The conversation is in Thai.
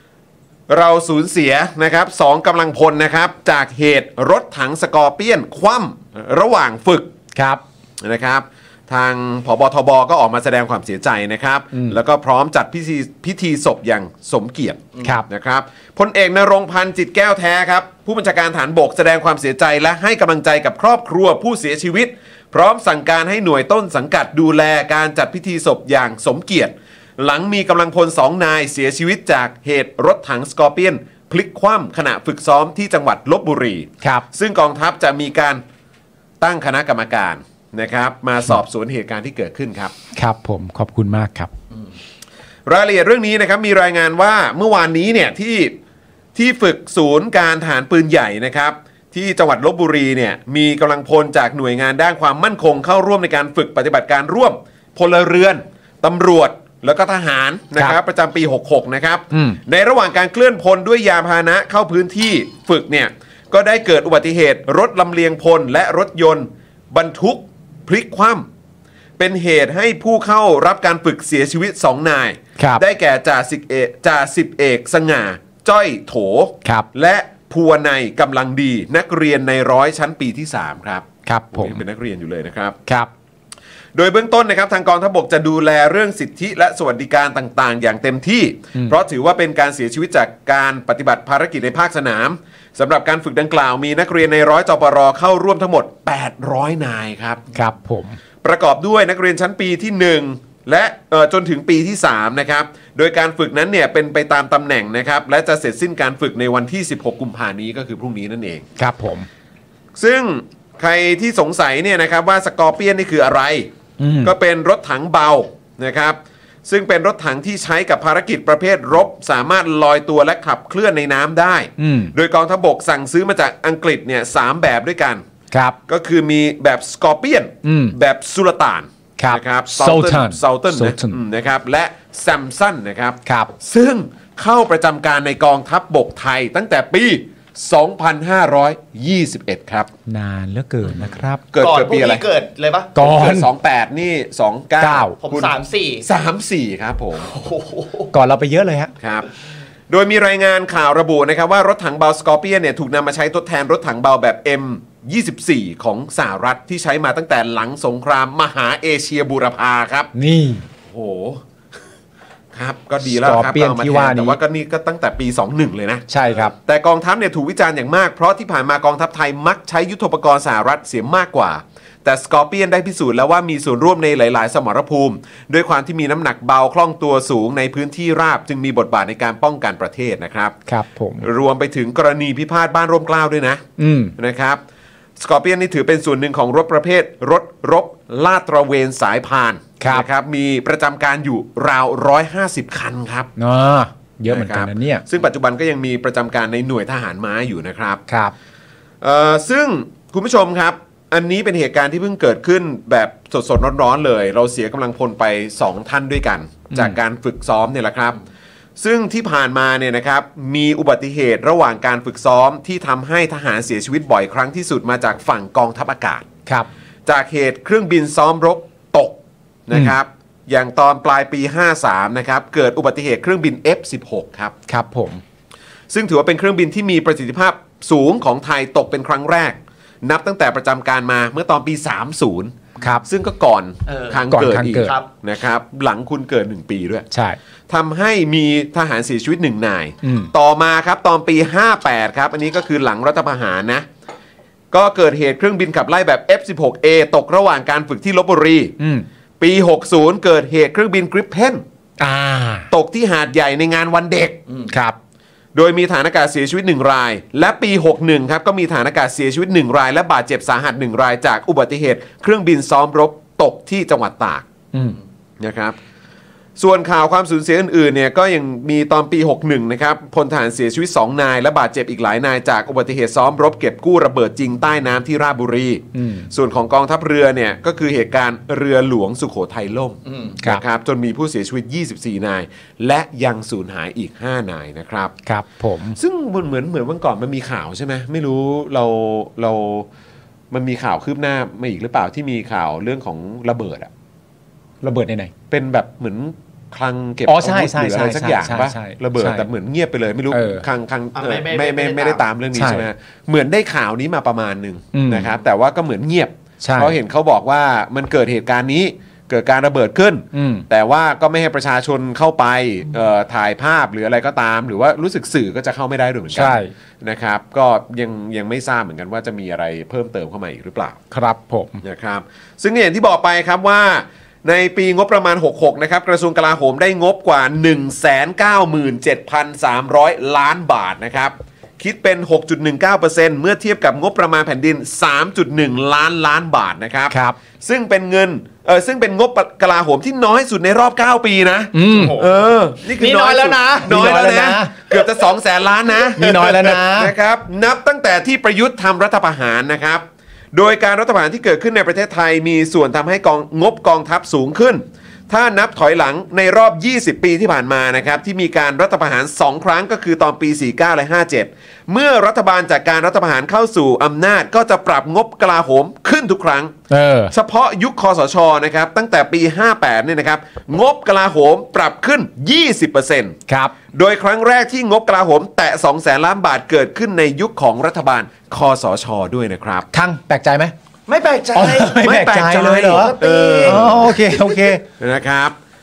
เราสูญเสียนะครับสองกำลังพลนะครับ จากเหตุรถถังสกอร์เปียน คว่ำระหว่างฝึก ครับ นะครับทางผบทบก็ออกมาแสดงความเสียใจนะครับ แล้วก็พร้อมจัดพิธีพิธีศพอย่างสมเกียรติ ครับ นะครับพลเอกนรงค์พันธ์จิตแก้วแท้ครับ ผู้บัญชาการฐานบกแสดงความเสียใจและให้กำลังใจกับครอบครัวผู้เสียชีวิต พร้อมสั่งการให้หน่วยต้นสังกัดดูแลการจัดพิธีศพอย่างสมเกียรติ หลังมีกำลังพลสองนายเสียชีวิตจากเหตุรถถังสกอร์เปียน พลิกคว่ำขณะฝึกซ้อมที่จังหวัดลบบุรี ครับ ซึ่งกองทัพจะมีการตั้งคณะกรรมการนะครับ มาสอบสวนเหตุการณ์ที่เกิดขึ้นครับ ครับผมขอบคุณมากครับ รายละเอียดเรื่องนี้นะครับมีรายงานว่าเมื่อวานนี้เนี่ยที่ที่ฝึกศูนย์การฐานปืนใหญ่นะครับ ที่จังหวัดลบบุรีเนี่ยมีกำลังพลจากหน่วยงานด้านความมั่นคงเข้าร่วมในการฝึกปฏิบัติการร่วม พลเรือนตำรวจแล้วก็ทหารนะค ค รั รั บบ ประจำปี 66 นะครับ อืม ในระหว่างการเคลื่อนพลด้วยยานพาหนะเข้าพื้นที่ฝึกเนี่ยก็ได้เกิดอุบัติเหตุ รถลำเลียงพลและรถยนต์ บรรทุกพลิกคว่ำ เป็นเหตุให้ผู้เข้ารับการฝึกเสียชีวิต 2 นาย ครับ ได้แก่จ่าสิบเอกจ่าสิบเอกสง่า จ้อยโถ ครับ และภูวนัยกำลังดีนักเรียนในร้อยชั้นปีที่ 3 ครับ ครับผม ยังเป็นนักเรียนอยู่เลยนะครับ ครับ โดยเบื้องต้นนะครับทางกองทัพบกจะดูแลเรื่องสิทธิและสวัสดิการต่างๆ อย่างเต็มที่ เพราะถือว่าเป็นการเสียชีวิตจากการปฏิบัติภารกิจในภาคสนามสำหรับการฝึกดังกล่าวมีนักเรียนในร้อยจปรเข้าร่วมทั้งหมด 800 นายครับ ครับผม ประกอบด้วยนักเรียนชั้นปีที่ 1 และเอ่อจนถึงปีที่ 3 นะครับ โดยการฝึกนั้นเนี่ยเป็นไปตามตำแหน่งนะครับ และจะเสร็จสิ้นการฝึกในวันที่ 16 กุมภานี้ก็คือพรุ่งนี้นั่นเอง ครับผม ซึ่งใครที่สงสัยเนี่ยนะครับว่าสกอร์เปียนนี่คืออะไร อืม ก็เป็นรถถังเบานะครับ ซึ่งเป็นรถถังที่ใช้กับภารกิจประเภทรบ สามารถลอยตัวและขับเคลื่อนในน้ำได้ อืม โดยกองทัพบกสั่งซื้อมาจากอังกฤษเนี่ยสามแบบด้วยกัน ครับ ก็คือมีแบบสกอร์เปียน อืม แบบสุลต่าน ครับ นะครับ Sultan ซัลตัน Sultan นะครับ และแซมสันนะครับ ครับ ซึ่งเข้าประจำการในกองทัพบบกไทยตั้งแต่ปี 2521 ครับ นานเหลือเกินนะครับ เกิด ก่อน เกิด พว ปี ก อะไร นี้เกิดเลยปะ ก่อน เด28 นี่ เก้า 29 ผม คุณ สามสี่ 34 ครับผม โอ้โห ก่อนเราไปเยอะเลยฮะ ครับ โดยมีรายงานข่าวระบุนะครับว่ารถถังเบาสกอร์เปียนเนี่ยถูกนำมาใช้ทดแทนรถถังเบาแบบ M 24ของสหรัฐที่ใช้มาตั้งแต่หลังสงครามมหาเอเชียบูรพาครับ นี่ โอ้โห ครับ ก็ดีแล้วครับ Scorpion เอามา ที่ แท ว่าน นี้ แต่ว่าก็นี่ก็ตั้งแต่ปี 21 เลยนะ ใช่ครับ แต่กองทัพเนี่ยถูกวิจารณ์อย่างมาก เพราะที่ผ่านมากองทัพไทยมักใช้ยุทโธปกรณ์สหรัฐเสียมากกว่า แต่สกอร์เปียนได้พิสูจน์แล้วว่ามีส่วนร่วมในหลาย ๆ สมรภูมิ ด้วยความที่มีน้ำหนักเบาคล่องตัวสูงในพื้นที่ราบ จึงมีบทบาทในการป้องกันประเทศนะครับ ครับผม รวมไปถึงกรณีพิพาทบ้านร่มเกล้าด้วยนะ อืม นะครับสกอร์เปียนนี่ถือเป็นส่วนหนึ่งของรถประเภท รถรบลาดตระเวนสายพาน ครับ นะครับมีประจำการอยู่ราว 150 คันครับ เนาะเยอะเหมือนกันนะเนี่ย ครับซึ่งปัจจุบันก็ยังมีประจำการในหน่วยทหารม้าอยู่นะครับ ครับ เอ่อซึ่งคุณผู้ชมครับ อันนี้เป็นเหตุการณ์ที่เพิ่งเกิดขึ้นแบบสดๆร้อนๆเลย เราเสียกำลังพลไป 2 ท่านด้วยกัน จากการฝึกซ้อมเนี่ยแหละครับ ซึ่งที่ผ่านมาเนี่ยนะครับมีอุบัติเหตุระหว่างการฝึกซ้อมที่ทำให้ทหารเสียชีวิตบ่อยครั้งที่สุดมาจากฝั่งกองทัพอากาศ ครับ จากเหตุเครื่องบินซ้อมรบตกนะครับ อย่างตอนปลายปี 53 นะครับเกิดอุบัติเหตุเครื่องบิน F16 ครับ ครับผม ซึ่งถือว่าเป็นเครื่องบินที่มีประสิทธิภาพสูงของไทยตกเป็นครั้งแรก นับตั้งแต่ประจำการมาเมื่อตอนปี 30 ครับ ซึ่งก็ก่อน เออ ทาง ก่อน เกิด ทาง อีก เกิด ครับ นะครับ หลังคุณเกิด 1 ปีด้วย ใช่ ทำให้มีทหารเสียชีวิตหนึ่งนาย อืม ต่อมาครับตอนปี 58 ครับ อันนี้ก็คือหลังรัฐประหารนะ ก็เกิดเหตุเครื่องบินขับไล่แบบ F16A ตกระหว่างการฝึกที่ลบบุรี อืม ปี 60 เกิดเหตุเครื่องบินกริปเพน อ่า ตกที่หาดใหญ่ในงานวันเด็ก ครับ โดยมีฐานอากาศเสียชีวิต 1 ราย และปี 61 ครับ ก็มีฐานอากาศเสียชีวิต 1 ราย และบาดเจ็บสาหัส 1 รายจากอุบัติเหตุ เครื่องบินซ้อมรบตกที่จังหวัดตาก อืม นะครับ ส่วนข่าวความสูญเสียอื่นๆเนี่ยก็ยังมีตอนปี 61 นะครับพลทหารเสียชีวิต 2 นาย และบาดเจ็บอีกหลายนายจากอุบัติเหตุซ้อมรบเก็บกู้ระเบิดจริงใต้น้ำที่ราชบุรี อืม ส่วนของกองทัพเรือเนี่ยก็คือเหตุการณ์เรือหลวงสุโขทัยล่ม อืม ครับ นะครับจนมีผู้เสียชีวิต 24 นาย และยังสูญหายอีก 5 นายนะครับ ครับผม ซึ่งเหมือนเหมือนเหมือนวันก่อนมันมีข่าวใช่ไหมไม่รู้เราเรา มันมีข่าวคืบหน้ามาอีกหรือเปล่าที่มีข่าวเรื่องของระเบิดอะ ระเบิดไหน เป็นแบบเหมือนคลังเก็บ อ๋อใช่ าวุธหรืออะไร ใช่ สักอย่าง ใช่ ปะ ใช่ ระเบิด ใช่ แต่เหมือนเงียบไปเลยไม่รู้ เออ คลังคลังเออ ไม่ไม่ ไม่ไม่ ไม่ได้ ไม่ได้ ตาม ตามเรื่องนี้ ใช่ ใช่ไหมเหมือนได้ข่าวนี้มาประมาณหนึ่ง อืม นะครับแต่ว่าก็เหมือนเงียบ ๆใช่ เพราะเห็นเขาบอกว่ามันเกิดเหตุการณ์นี้เกิดการระเบิดขึ้น อืม แต่ว่าก็ไม่ให้ประชาชนเข้าไปเอ่อถ่ายภาพหรืออะไรก็ตาม หรือว่ารู้สึกสื่อก็จะเข้าไม่ได้ด้วยเหมือนกั ใช่ นะครับ ก็ยังยังไม่ทราบเหมือนกันว่าจะมีอะไรเพิ่มเติมเข้ามาอีกหรือเปล่า ครับผม นะครับซึ่งอย่างที่บอกไปครับว่าในปีงบประมาณ 66 นะครับ กระทรวงกลาโหมได้งบกว่า 197,300 ล้านบาทนะครับ คิดเป็น 6.19%เมื่อเทียบกับงบประมาณแผ่นดิน 3.1 ล้านล้านบาทนะครับ ครับ ซึ่งเป็นเงินเออซึ่งเป็นงบกลาโหมที่น้อยสุดในรอบ 9 ปีนะ อืม เออ นี่คือ นี่น้อยแล้วนะ น้อยแล้ว นี่น้อยแล้ว นะ นะ เกือบจะ2แสนล้านนะ นี่น้อยแล้วนะ นะครับ นับตั้งแต่ที่ประยุทธ์ทำรัฐประหารนะครับ โดยการรัฐประหารที่เกิดขึ้นในประเทศไทยมีส่วนทำให้กองงบกองทัพสูงขึ้น ถ้านับถอยหลังในรอบ 20 ปีที่ผ่านมานะครับ ที่มีการรัฐประหาร 2 ครั้งก็คือตอนปี 49 และ 57 เมื่อรัฐบาลจากการรัฐประหารเข้าสู่อำนาจก็จะปรับงบกลาโหมขึ้นทุกครั้ง เออ เฉพาะยุคคอสชนะครับตั้งแต่ปี 58เนี่ยนะครับงบกลาโหมปรับขึ้น 20% ครับ โดยครั้งแรกที่งบกลาโหม แตะ 2 0 0แสนล้านบาทเกิดขึ้นในยุคของรัฐบาลคอสช ด้วยนะครับ ทังแปลกใจไหม ไม่แปลกใจ อ๋อไม่แปลกใจเลยเหรอ เออ อ๋อโอเคโอเค นะครับ